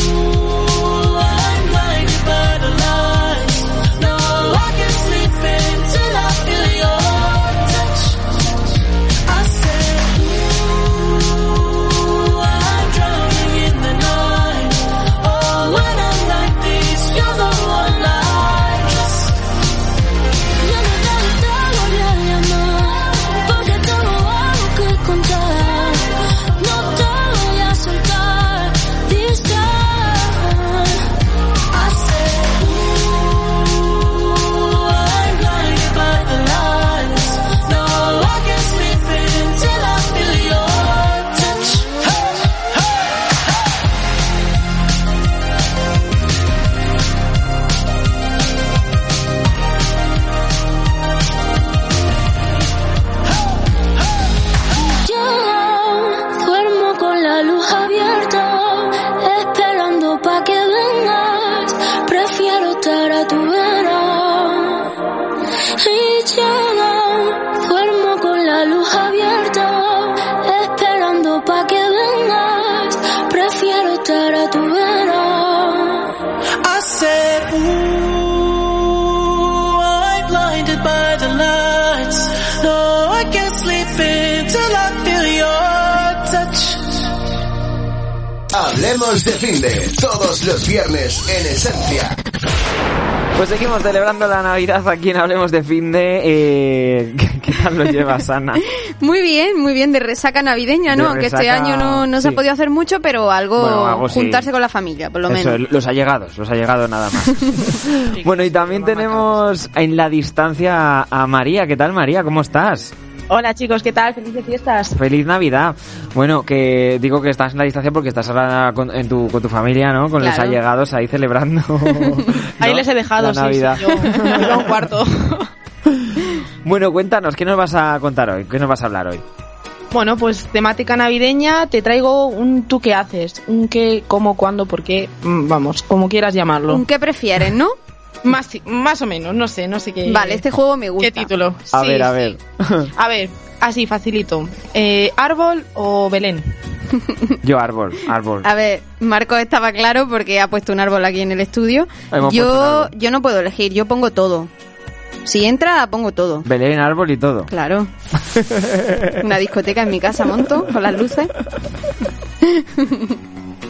I'm blinded by the lights. No, I can sleep until I feel your touch. I said, Ooh, I'm drowning in the night. Oh, when I'm like this, you're the one I trust. Ya no te debo volver a llamar, porque tengo algo que contar. No te voy a soltar, this time. I said, Ooh, I'm blinded by the lights. No, I can sleep until I feel your touch. Yo duermo con la luz abierta, esperando pa' que vengas. Prefiero estar a tu vera. Y yo duermo con la luz abierta, esperando pa' que vengas. Prefiero estar a tu vera. I said, Ooh, I'm blinded by the lights. No, I can't sleep until I feel your touch. Hablemos de Finde, todos los viernes en Esencia. Pues seguimos celebrando la Navidad aquí en Hablemos de fin de. Eh, ¿qué, qué tal lo llevas, Ana? Muy bien, muy bien, de resaca navideña, ¿no? De Aunque este resaca, año no, no se sí. ha podido hacer mucho, pero algo, Bueno, algo sí. juntarse con la familia, por lo Eso, menos. los allegados, los allegados nada más. bueno, y también tenemos en la distancia a María. ¿Qué tal, María? ¿Cómo estás? Hola chicos, ¿qué tal? Felices fiestas. Feliz Navidad. Bueno, que digo que estás en la distancia porque estás ahora con, en tu, con tu familia, ¿no? Con los Claro. allegados ahí celebrando. Ahí ¿no? les he dejado, la sí, Navidad. sí, yo me iba a un cuarto. Bueno, cuéntanos, ¿qué nos vas a contar hoy? ¿Qué nos vas a hablar hoy? Bueno, pues temática navideña, te traigo un tú qué haces, un qué, cómo, cuándo, por qué, mm, vamos, como quieras llamarlo. ¿Qué prefieres, no? Más, más o menos, no sé, no sé qué. Vale, este juego me gusta. ¿Qué título? A Sí, ver, a sí. ver. A ver, así facilito. Eh, ¿Árbol o Belén? Yo árbol, árbol. A ver, Marco estaba claro porque ha puesto un árbol aquí en el estudio. Hemos puesto un Yo, árbol. yo no puedo elegir, yo pongo todo. Si entra, pongo todo. Belén, árbol y todo. Claro. Una discoteca en mi casa, monto, con las luces.